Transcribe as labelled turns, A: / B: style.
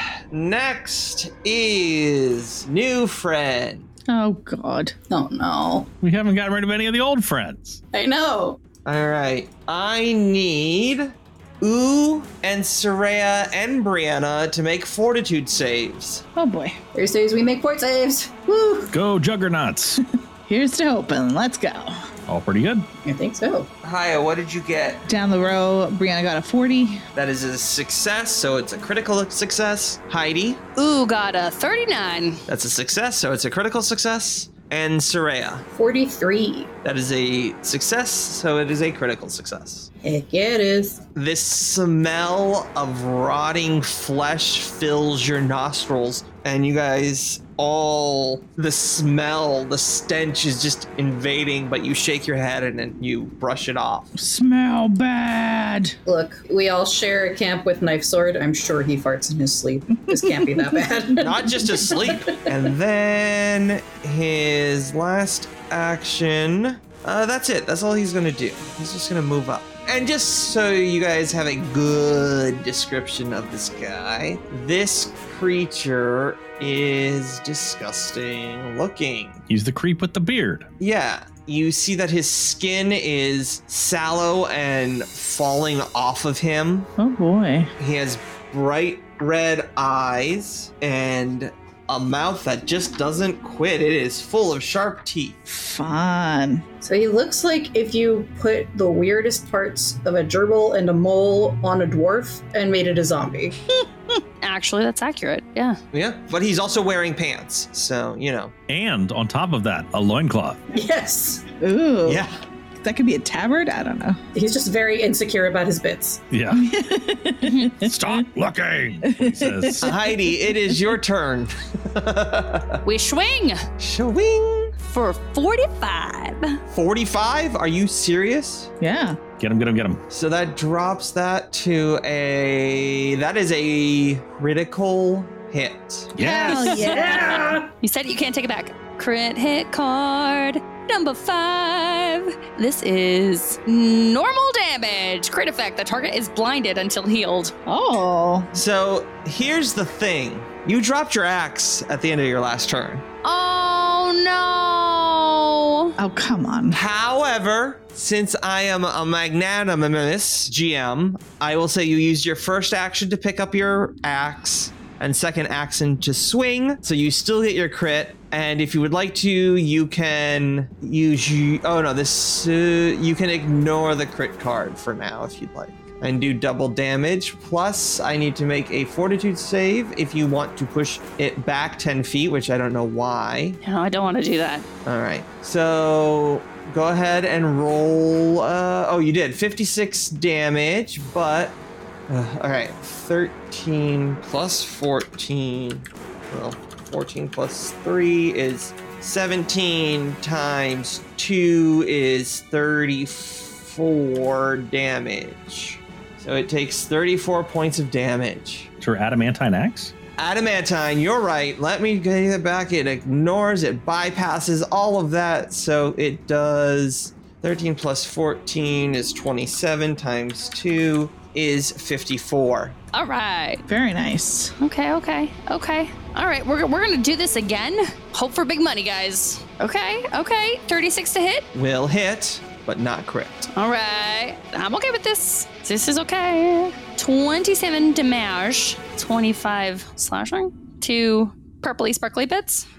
A: Next is new friend.
B: Oh God.
C: Oh no.
D: We haven't gotten rid of any of the old friends.
C: I know.
A: All right. I need Ooh and Soraya and Brianna to make fortitude saves.
B: Oh boy.
C: Thursdays we make port saves. Woo!
D: Go juggernauts.
B: Here's to hoping. Let's go.
D: All pretty good.
C: I think so.
A: Haya, what did you get?
B: Down the row, Brianna got a 40.
A: That is a success, so it's a critical success. Heidi,
E: Ooh, got a 39.
A: that's a success, so it's a critical success. And Soraya,
C: 43.
A: that is a success, so it is a critical success.
C: Heck yeah, it is.
A: This smell of rotting flesh fills your nostrils, and you guys all the smell, the stench is just invading, but you shake your head and then you brush it off.
B: Smell bad.
C: Look, we all share a camp with Knife Sword. I'm sure he farts in his sleep. This can't be that bad.
A: not just asleep. and then his last action. Uh, that's it. That's all he's gonna do. He's just gonna move up. And just so you guys have a good description of this guy, this creature is disgusting looking.
D: He's the creep with the beard.
A: Yeah. You see that his skin is sallow and falling off of him.
B: Oh boy.
A: He has bright red eyes and a mouth that just doesn't quit. It is full of sharp teeth.
B: Fun.
C: so he looks like if you put the weirdest parts of a gerbil and a mole on a dwarf and made it a zombie.
E: Actually, that's accurate. Yeah.
A: Yeah. But he's also wearing pants. So, you know.
D: And on top of that, a loincloth.
C: Yes.
B: Ooh.
A: Yeah.
B: That could be a tabard. I don't know.
C: He's just very insecure about his bits.
D: Yeah. Stop looking. He says.
A: Uh, Heidi, it is your turn.
E: We swing
A: Shwing.
E: for 45.
A: 45? Are you serious?
B: yeah.
D: Get him, get him, get him.
A: So that drops that to a. That is a critical hit.
D: Yes.
C: Oh,
B: Hell yeah.
E: You said it, you can't take it back. Crit hit card number five. This is normal damage. Crit effect. The target is blinded until healed.
B: oh.
A: So here's the thing you dropped your axe at the end of your last turn.
E: Oh no.
B: Oh come on.
A: However, since I am a magnanimous GM, I will say you used your first action to pick up your axe and second action to swing, so you still get your crit. And if you would like to, you can use you. Oh no, this uh, you can ignore the crit card for now if you'd like. And do double damage. Plus, I need to make a fortitude save if you want to push it back 10 feet, which I don't know why.
E: No, I don't want to do that.
A: All right. So go ahead and roll. Uh, oh, you did 56 damage, but. Uh, all right. 13 plus 14. Well, 14 plus 3 is 17 times 2 is 34 damage. So it takes 34 points of damage.
D: To her adamantine axe.
A: Adamantine, you're right. Let me get it back. It ignores, it bypasses all of that. So it does 13 plus 14 is 27 times 2 is 54.
E: All right.
B: Very nice.
E: Okay, okay, okay. All right, we're, we're gonna do this again. Hope for big money, guys. Okay, okay. 36 to hit.
A: Will hit, but not crit.
E: All right. I'm okay with this. This is okay. 27 damage, 25 slashing, two purpley sparkly bits.